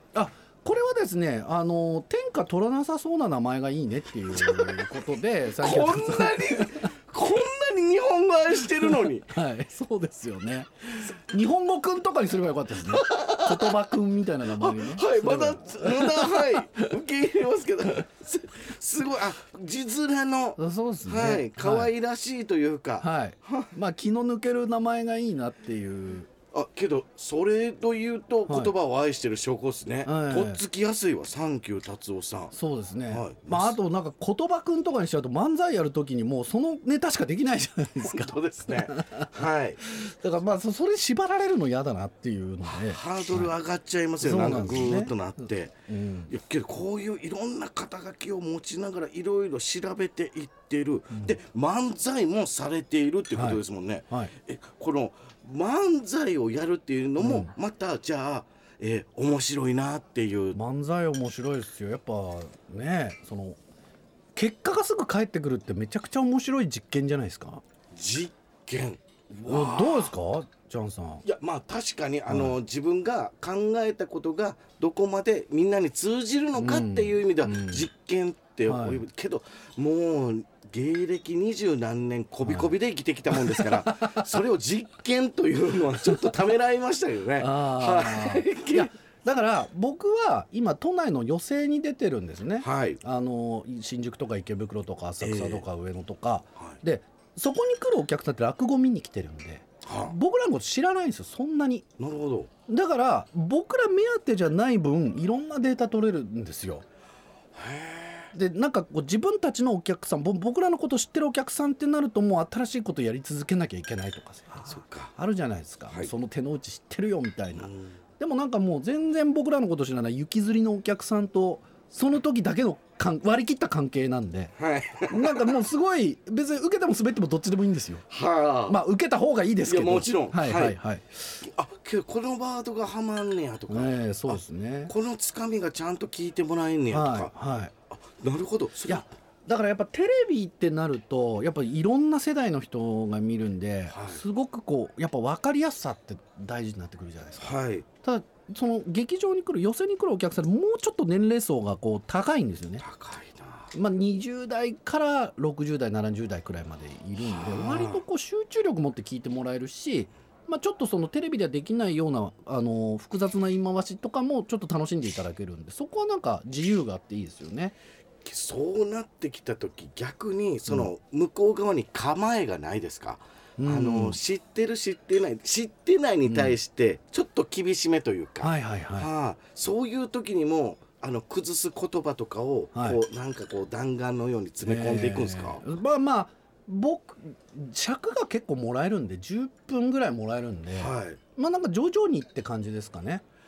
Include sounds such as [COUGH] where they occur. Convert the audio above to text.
あこれはですねあの天下取らなさそうな名前がいいねっていうこと [LAUGHS] でこ最ん近なにこんなに日本語愛してるの [LAUGHS] にはいそうですよ [LAUGHS] ね日本語くんとかにすればよかったですね言葉くんみたいな名 [LAUGHS] 前にねはい、まだ、すまだ、はい、受け入れますけど。すすごい、あ、字面の。ればそうですねはい、可愛らしいというか。 [LAUGHS] はい、はい、まあ気の抜ける名前がいいなっていうあ、けど、それと言うと、はい言葉を愛してる証拠ですね。はいとっつきやすいわ、サンキュー達夫さん。そうですね、はいまああとなんか言葉くんとかにしちゃうと漫才やるときにもうそのネタしかできないじゃないですか本当ですね。はい。だからまあそそれ縛られるの嫌だなっていうので、ハードル上がっちゃいますよ。はないんかぐーっとなっそうなんて。うん、いやけどこういういろんな肩書きを持ちながらいろいろ調べていっってる、で漫才もされているってことですもんね、はいはいえこの漫才をやるっていうのもまたじゃあ、えー面白いなっていう、漫才面白いですよやっぱねその結果がすぐ返ってくるってめちゃくちゃ面白い実験じゃないですか実験おどうですかジャンさんいやまあ確かにあの、自分が考えたことがどこまでみんなに通じるのかっていう意味では、うんうん実験って及ぶ、はけどもう芸歴二十何年こびこびで生きてきたもんですから、 [LAUGHS] それを実験というのはちょっとためらいましたけどね。あはーいいやだから僕は今都内の予選に出てるんですね、はいあの新宿とか池袋とか浅草とか上野とか、はいでそこに来るお客さんって落語見に来てるんでは僕らのこと知らないんですよそんなにあなるほどだから僕ら目当てじゃない分いろんなデータ取れるんですよでなんかこう自分たちのお客さんぼ僕らのこと知ってるお客さんってなるともう新しいことやり続けなきゃいけないとかさそっかあるじゃないですか、はいその手の内知ってるよみたいな、んでもなんかもう全然僕らのこと知らない雪吊りのお客さんとその時だけの関割り切った関係なんではいなんかもうすごい別に受けても滑ってもどっちでもいいんですよはあ、 [LAUGHS] まあ受けた方がいいですけどいやもちろんはいはいはい、あけどこのワードがはまんねやとか、ねえそうですねこのつかみがちゃんと聞いてもらえんねやとか、はいはいあなるほどそいれやだからやっぱテレビってなるとやっぱいろんな世代の人が見るんで、はいすごくこうやっぱ分かりやすさって大事になってくるじゃないですかはいただその劇場に来る寄せに来るお客さんもうちょっと年齢層がこう高いんですよね、高いなまあ、20代から60代70代くらいまでいるんではあ割とこう集中力持って聞いてもらえるし、まあ、ちょっとそのテレビではできないようなあの複雑な言い回しとかもちょっと楽しんでいただけるんでそこはなんか自由があっていいですよね。そうなってきた時逆にその向こう側に構えがないですか、うんあの知ってる知ってない知ってないに対してちょっと厳しめというか、はいはいはいはあそういう時にもあの崩す言葉とかをこう、はいなんかこう弾丸のように詰め込んでいくんですか、えーまあまあ僕尺が結構もらえるんで10分ぐらいもらえるんで、はいへまあなんか徐々にって感じですかね